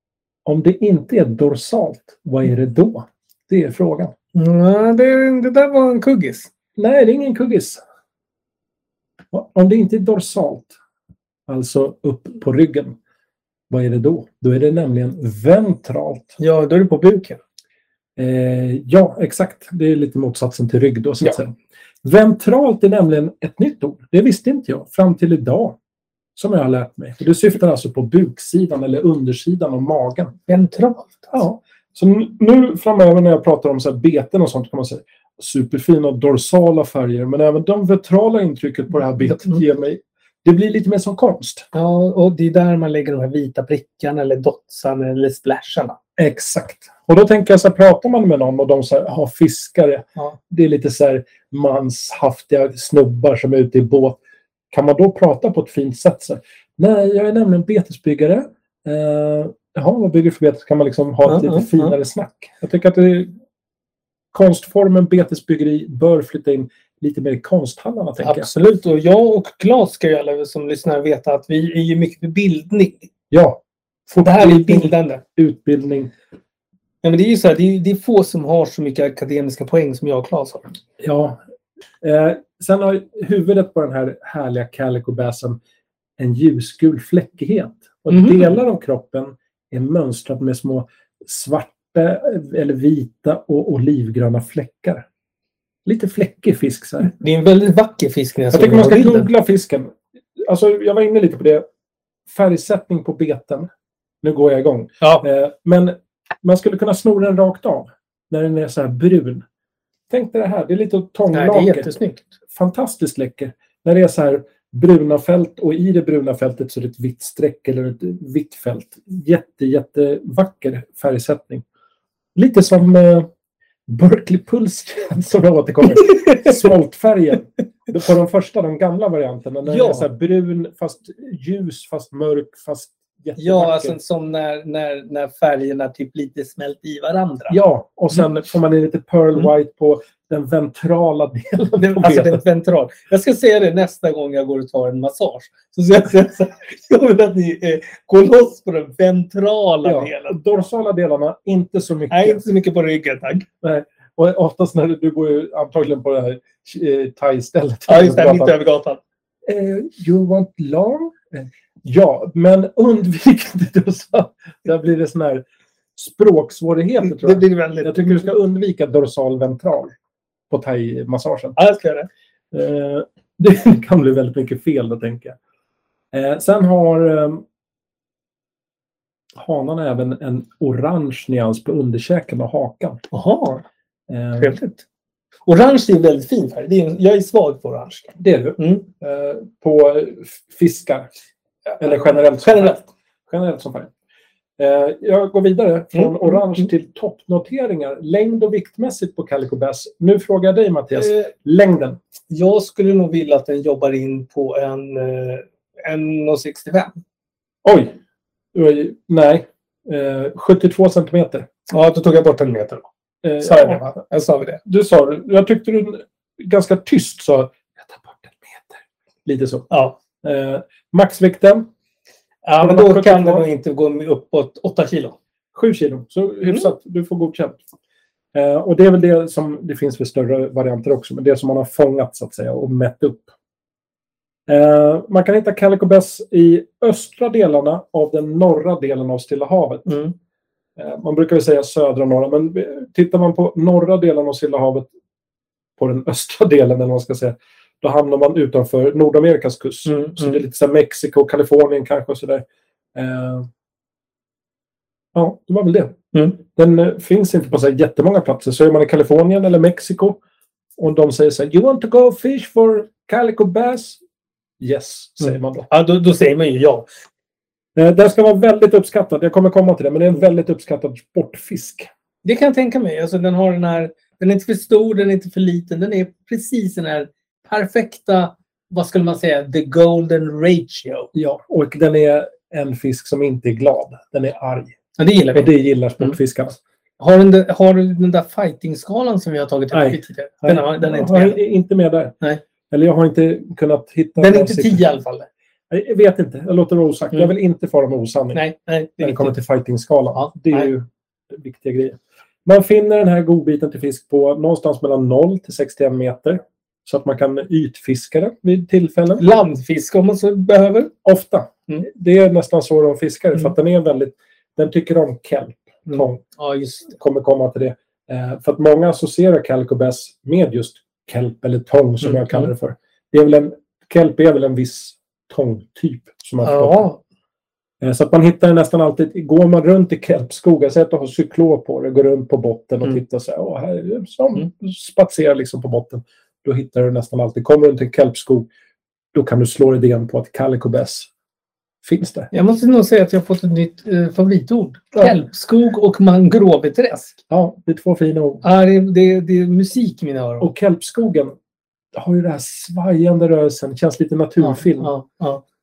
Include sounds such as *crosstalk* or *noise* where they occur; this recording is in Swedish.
Om det inte är dorsalt, vad är det då? Det är frågan. Ja, det, det där var en kuggis. Nej, det är ingen kuggis. Om det inte är dorsalt, alltså upp på ryggen, vad är det då? Då är det nämligen ventralt. Ja, då är det på buken. Eh, ja, exakt. Det är lite motsatsen till rygg då, så att Ja. säga. Ventralt är nämligen ett nytt ord. Det visste inte jag fram till idag. Som jag har lärt mig. Och det syftar alltså på buksidan eller undersidan av magen. Ventralt. alltså. Ja. Ja. Så n- nu framöver när jag pratar om så här beten och sånt kan man säga superfina dorsala färger. Men även de ventrala intrycket på det här betet Mm. ger mig. Det blir lite mer som konst. ja, och det är där man lägger de här vita prickarna eller dotsarna eller splasharna. Exakt. Och då tänker jag så här, pratar man med någon och de så här, har fiskare. Ja. Det är lite så här manshaftiga snubbar som är ute i båt. Kan man då prata på ett fint sätt? Så här, Nej, jag är nämligen betesbyggare. Eh, jaha, vad bygger du för betes? Kan man liksom ha ett Ja, lite ja, finare snack. Jag tycker att det, konstformen betesbyggeri bör flytta in lite mer i konsthallarna. Tänker jag. Absolut. Och jag och Claes ska ju alla som lyssnar veta att vi är ju mycket för bildning. Ja, Det här är bildande. utbildning. Ja, men det är ju så här, det, är, det är få som har så mycket akademiska poäng som jag och Claes har. Ja. Eh, sen har huvudet på den här härliga calicobäsen en ljusgul fläckighet. Och Mhm. delar av kroppen är mönstrat med små svarta eh, eller vita och olivgröna fläckar. Lite fläckig fisk så här. Det är en väldigt vacker fisk när jag, Jag såg tycker man den ska här bilden. googla fisken. Alltså, jag var inne lite på det. Färgsättning på beten. Nu går jag igång. Ja. Eh, men man skulle kunna sno den rakt av. När den är så här brun. Tänk dig det här. Det är lite åt Nej, det är tånglaket jättesnyggt. fantastiskt läcker. När det är så här bruna fält och i det bruna fältet så är det ett vitt streck eller ett vitt fält. Jätte, jättevacker färgsättning. Lite som eh, Berkeley Puls *laughs* som jag återkommer. Smoltfärgen. På den första, den gamla varianten. När den Ja. är så här brun, fast ljus, fast mörk, fast jättevacker. Ja, alltså som när, när, när färgerna typ lite smält i varandra. ja, och sen får man in lite pearl white på den ventrala delen. på Mm. Den, alltså benet. den ventral. Jag ska säga det nästa gång jag går och tar en massage. Så ska jag, säga så här, *laughs* jag vill att ni eh, går loss på den ventrala Ja, och delen. dorsala delarna, inte så mycket. Nej, inte så mycket på ryggen tack. Och oftast när du, du går ju antagligen på det här eh, thai-stället. Ja, just det. Mitt över gatan. Eh, you want long? Eh, Ja, men undvik det du sa. Där blir det sån här språksvårigheter tror Det jag. blir väldigt... Jag tycker du ska undvika dorsal ventral på thai-massagen. Ja, jag ska göra det. Eh, det kan bli väldigt mycket fel då tänker jag. Eh, sen har eh, hanan även en orange nyans på underkäken och hakan. Jaha, Eh, trevligt. Orange är en väldigt fin färg. Det är, en- jag är svag för orange. Det är du. Mm. Eh, på eh, f- fiskar. Eller generellt. Generellt. Generellt som färg. Eh, jag går vidare från Mm, orange mm. till toppnoteringar. Längd och viktmässigt på Calico Bass. Nu frågar jag dig Mattias. Eh, Längden. Jag skulle nog vilja att den jobbar in på en, eh, en 1,65. Oj! Oj, nej. Eh, 72 centimeter. Ja, då tog jag bort en meter. då. Eh, Sa jag det? Va? Jag sa väl det. Du sa det. Jag tyckte du ganska tyst sa jag tar bort en meter. Lite så. Ja. Eh, maxvikten. Ja, men Men då då kan den sjutton- nog inte gå uppåt 8 kilo. Sju kilo. Så Mm. hyfsat, du får godkänt. Eh, och det är väl det som, det finns väl större varianter också, men det som man har fångat så att säga och mätt upp. Eh, man kan hitta Calico Bass i östra delarna av den norra delen av Stilla havet. Mm. Eh, man brukar väl säga södra och norra, men eh, tittar man på norra delen av Stilla havet på den östra delen, eller vad man ska säga, då hamnar man utanför Nordamerikas kust. Mm, Så mm. det är lite så här Mexiko, Kalifornien kanske och sådär. Eh, ja, det var väl det. Mm. Den eh, finns inte på så här jättemånga platser. Så är man i Kalifornien eller Mexiko och de säger så här, you want to go fish for calico bass? Yes, säger Mm. man då. Ja, då, då säger man ju ja. Eh, Den ska vara väldigt uppskattad. Jag kommer komma till det, men det är en väldigt uppskattad sportfisk. Det kan jag tänka mig. Alltså, den, har den, här, den är inte för stor, den är inte för liten. Den är precis den här perfekta, vad skulle man säga, the golden ratio. Ja, och den är en fisk som inte är glad. Den är arg. Ja, det gillar Och vi. det gillar sportfiskarna. Har den, där- har du den där fighting-skalan som vi har tagit upp Nej. i tidigare? Den, har, den är inte jag med. har inte med där. Nej. Eller jag har inte kunnat hitta... Den är några inte siffror. 10 i alla fall. Nej, Jag vet inte. Jag låter det vara osagt. Mm. Jag vill inte fara med osanning. Nej, nej. Det när är det kommer viktigt. till fighting-skalan. Ja, det är nej. ju viktiga grejer. Man finner den här godbiten till fisk på någonstans mellan 0 till 61 meter. Så att man kan ytfiska den vid tillfällen. Landfisk om man så behöver. Ofta. Mm. Det är nästan så de fiskar för Mm. att den är väldigt... Den tycker om kelp. Tång. Ja, just det. Kommer komma till det. Eh, för att många associerar kalkobass med just kelp eller tång som Mm. jag kallar det för. Det är väl en, kelp är väl en viss tångtyp som man får. Ja. Eh, Så att man hittar det nästan alltid. Går man runt i kelpskogar, säg att du har cyklop på dig, går runt på botten och Mm. tittar så här, åh, här är det som Mm. spatserar liksom på botten. Då hittar du nästan alltid. Kommer du till en kelpskog, då kan du slå idén på att calicobass finns där. Jag måste nog säga att jag har fått ett nytt eh, favoritord. Ja. Kelpskog och mangroveträsk. Ja, det är två fina ord. Ja, det, det, det är musik i mina öron. Och kelpskogen har ju den här svajande rörelsen, känns lite naturfilm. Ja, ja,